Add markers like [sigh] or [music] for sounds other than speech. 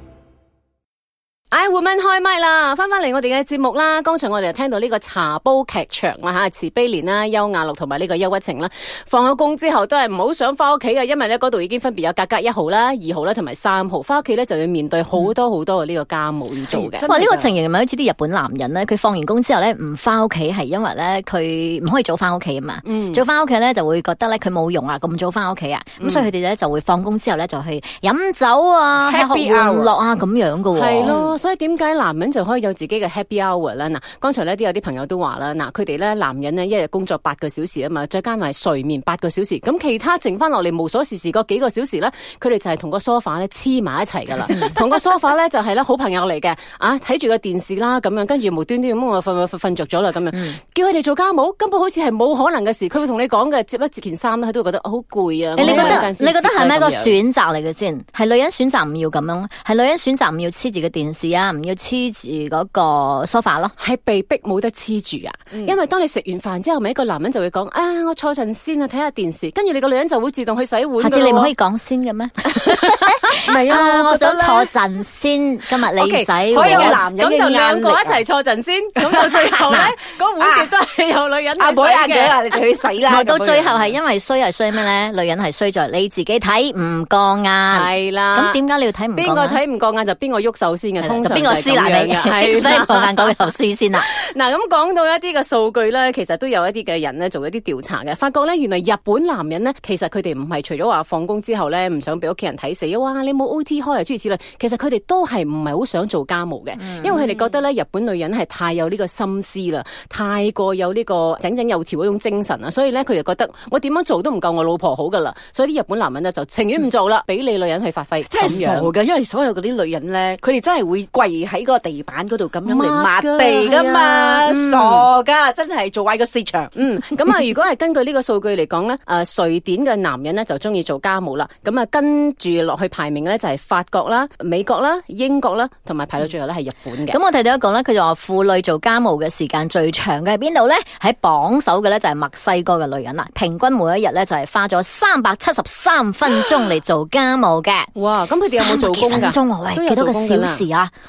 I woman 開麥啦，翻翻嚟我哋嘅節目啦。剛才我哋就聽到呢個茶煲劇場啦吓，慈悲蓮啦、優雅樂同埋呢個憂鬱情啦。放咗工之後都係唔好想翻屋企嘅，因為咧嗰度已經分別有格格一號啦、二號啦同埋三號。翻屋企咧就要面對好多好多嘅呢個家務要做嘅。嗯真係哇！呢個㗎情形咪好似啲日本男人咧，佢放完工之後咧唔翻屋企，係因為咧佢唔可以早翻屋企啊嘛。嗯早翻屋企咧就會覺得咧佢冇用啊，咁早翻屋企啊，咁所以佢哋咧就會放工之後咧就去飲酒啊、吃喝 Happy 玩樂啊咁樣噶喎。係咯，所以點解男人就可以有自己嘅 happy hour 咧？嗱，剛才呢啲有啲朋友都話啦，嗱，佢哋咧男人呢一日工作八個小時啊嘛，再加埋睡眠八個小時，咁其他剩翻落嚟無所事事嗰幾個小時咧，佢哋就係同個 sofa 咧黐埋一齊噶 [laughs] 啦，同個 sofa 咧就係咧好朋友嚟嘅，啊睇住個電視啦咁樣，跟住無端端咁我瞓瞓瞓着咗啦咁樣，嗯叫佢哋做家務根本好似係冇可能嘅事，佢會同你講嘅，接一接件衫咧，佢都會覺得好攰啊。你覺我搵得間你先覺得接係咪一個咁樣選擇嚟嘅先？係女人選擇唔要咁樣，係女人選擇唔要黐住個電視啊，唔要黐住嗰個 sofa 咯。係被逼冇得黐住啊！因為當你食完飯之後，咪一個男人就會講啊，我坐陣先啊，睇下電視。跟住你個女人就會自動去洗碗㗎下次你唔咯可以講先 [laughs] 嘅咩？唔係啊，我覺得想呢坐陣先，今日 OK，你洗所有有男碗 [laughs] 男人咁人嘅就壓兩力個一啊齊坐陣先，咁到最後 [laughs] 咧，嗰碗碟都係由女人 [laughs] 阿去洗妹阿姐嘅。啊，你哋去洗啦。唔係到最後係一因為衰係衰咩咧？女人係衰在你自己睇唔過眼。係啦，咁點解你要睇唔邊過個眼？睇唔過眼就邊個喐手先嘅，係通啦就常邊就個係輸咁啦？樣 [laughs] 你嘅 [laughs] 係邊個啦睇過眼嗰頭輸先啦。 [laughs] 嗱，咁講到一啲嘅數據咧，其實都有一啲嘅人咧做一啲調查嘅，發覺咧原來日本男人咧，其實佢哋唔係除咗話放工之後咧唔想俾屋企人睇死，哇你冇 OT 開啊諸如此類，其實佢哋都係唔係好想做家務嘅，因為佢哋覺得咧日本女人係太有呢個心思啦，太過有呢個井井有條嗰種精神啊，所以咧佢哋覺得我點樣做都唔夠我老婆好噶啦，所以啲日本男人咧就情願唔做啦，俾你女人去發揮，真係咁傻樣嘅，因為所有嗰啲女人咧，佢哋真係會跪喺個地板嗰度咁樣嚟抹抹㗎地噶係啊嘛，嗯傻噶，真係做壞個市場。嗯，咁啊，如果係根據呢個數據嚟講咧，誒、瑞典嘅男人咧就中意做家務啦。咁啊，跟住落去排名咧就係法國啦、美國啦、英國啦，同埋排到最後咧係日本嘅。咁我睇到一個咧，佢就話婦女做家務嘅時間最長嘅係邊度咧？喺榜首嘅咧就係墨西哥嘅女人啦，平均每一日咧就係花咗三百七十三分鐘嚟做家務嘅。嗯哇！咁佢哋有冇做工三百幾分㗎？鐘啊？都喂，有幾多做個工㗎小啦時啊？